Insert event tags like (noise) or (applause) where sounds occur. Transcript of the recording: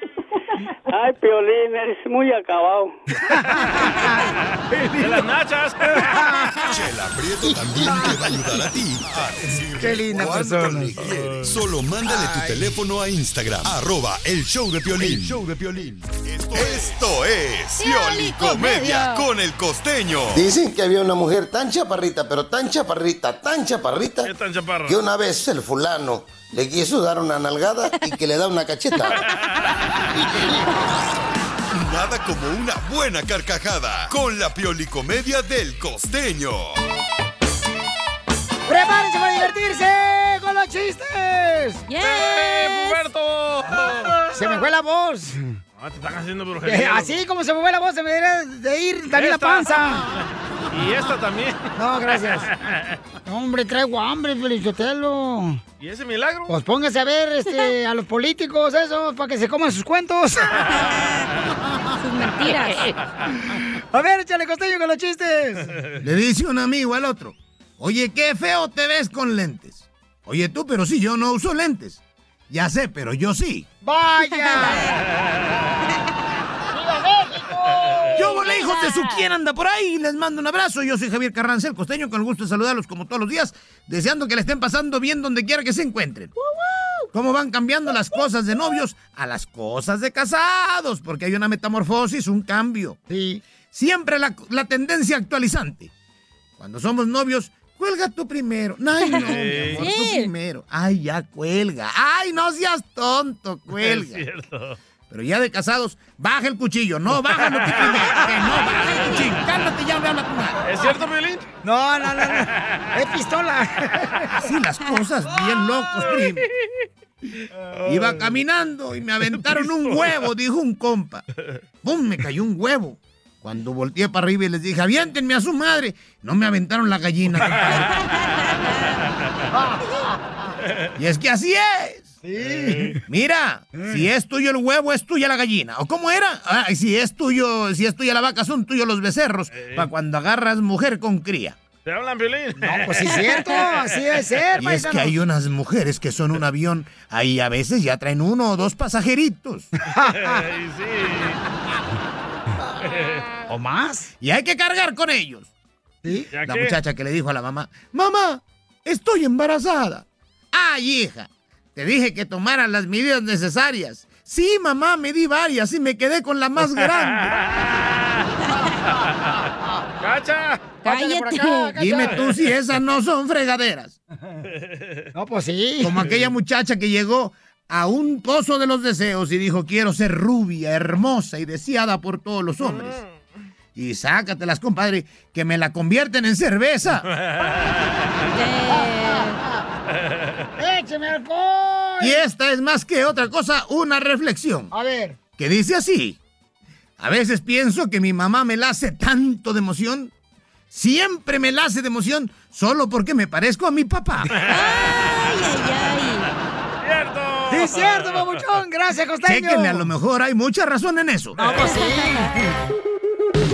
Ay, Piolín, eres muy acabado. ¡De las nachas! Chela Prieto también te va a ayudar a ti a decirle Qué linda cuánto persona. le quieres. Solo mándale tu teléfono a Instagram, arroba el show de Piolín. show de Piolín. Esto es Pioli Comedia con el costeño. Dicen que había una mujer tan chaparrita, pero tan chaparrita, tan chaparrita, ¿Qué tan chaparra? que una vez el fulano le quiso dar una nalgada y que le da una (laughs) cacheta. Nada como una buena carcajada con la Pioli Comedia del costeño. ¡Prepárense para divertirse con los chistes! ¡Eh, Puberto! Se me fue la voz. Ah, te están haciendo Eh, brujería. así como se me fue la voz, se me debería de ir también la Esta. panza. Y esta también. No, gracias. Hombre, traigo hambre, Felicitelo. ¿Y ese milagro? Pues póngase a ver este, a los políticos, eso, para que se coman sus (laughs) cuentos. sus mentiras. A ver, échale costeño con los chistes. (laughs) Le dice un amigo al otro. Oye, qué feo te ves con lentes. Oye tú, pero si yo no uso lentes. Ya sé, pero yo sí. ¡Vaya! Yo volé, hijos de su quien anda por ahí. Les mando un abrazo. Yo soy Javier Carranza, el costeño, con el gusto de saludarlos como todos los días, deseando que le estén pasando bien donde quiera que se encuentren. Cómo van cambiando las cosas de novios a las cosas de casados, porque hay una metamorfosis, un cambio. Siempre la, la tendencia actualizante. Cuando somos novios, cuelga tú primero. Ay, no, mi amor, tú Sí. primero. Ay, ya cuelga. Ay, no seas (laughs) tonto, cuelga. cierto. Pero ya de casados, baja el cuchillo. No, bájalo tú primero. (laughs) Que no, baja el cuchillo. Cálmate ya, me habla tu madre. ¿Es cierto, Violín? No, no, no, no. Es pistola. (laughs) Así las cosas, bien locos, primo. Ah, Iba caminando y me aventaron un (laughs) huevo, dijo un compa. ¡Bum! Me cayó un huevo. Cuando volteé para arriba y les dije, aviéntenme a su madre. No me aventaron la gallina. compadre. Y es que así es. (laughs) Mira, si es tuyo el huevo, es tuya la gallina. ¿O cómo era? Ah, y si es tuyo, si es tuya la vaca, son tuyos los becerros. Eh. Para cuando agarras mujer con cría. (laughs) ¿Te hablan, Violín? No, pues sí es cierto, así (laughs) (laughs) debe ser, Y es que hay unas mujeres que son un avión. Ahí a veces ya traen uno o dos pasajeritos. Ay, sí. ¿O más? Y hay que cargar con ellos. ¿Ya La qué? muchacha que le dijo a la mamá, mamá, estoy embarazada. Ay, hija, te dije que tomaras las medidas necesarias. Sí, mamá, me di varias y me quedé con (laughs) la más grande. ¡Cacha! Pásale por acá, Cacha. Dime tú si esas no son fregaderas. No, pues sí. Como aquella muchacha que llegó a un pozo de los deseos y dijo, quiero ser rubia, hermosa y deseada por todos los hombres. Y sácatelas, compadre, que me la convierten en cerveza. (laughs) ¡Écheme alcohol! Y esta es más que otra cosa, una reflexión. A ver. que dice así. A veces pienso que mi mamá me la hace tanto de emoción. Siempre me la hace de emoción solo porque me parezco a (laughs) mi papá. ¡Cierto! Sí, es cierto, babuchón. Gracias, Pues, costeño. Chéquenle, a lo mejor hay mucha razón en eso. Vamos, sí.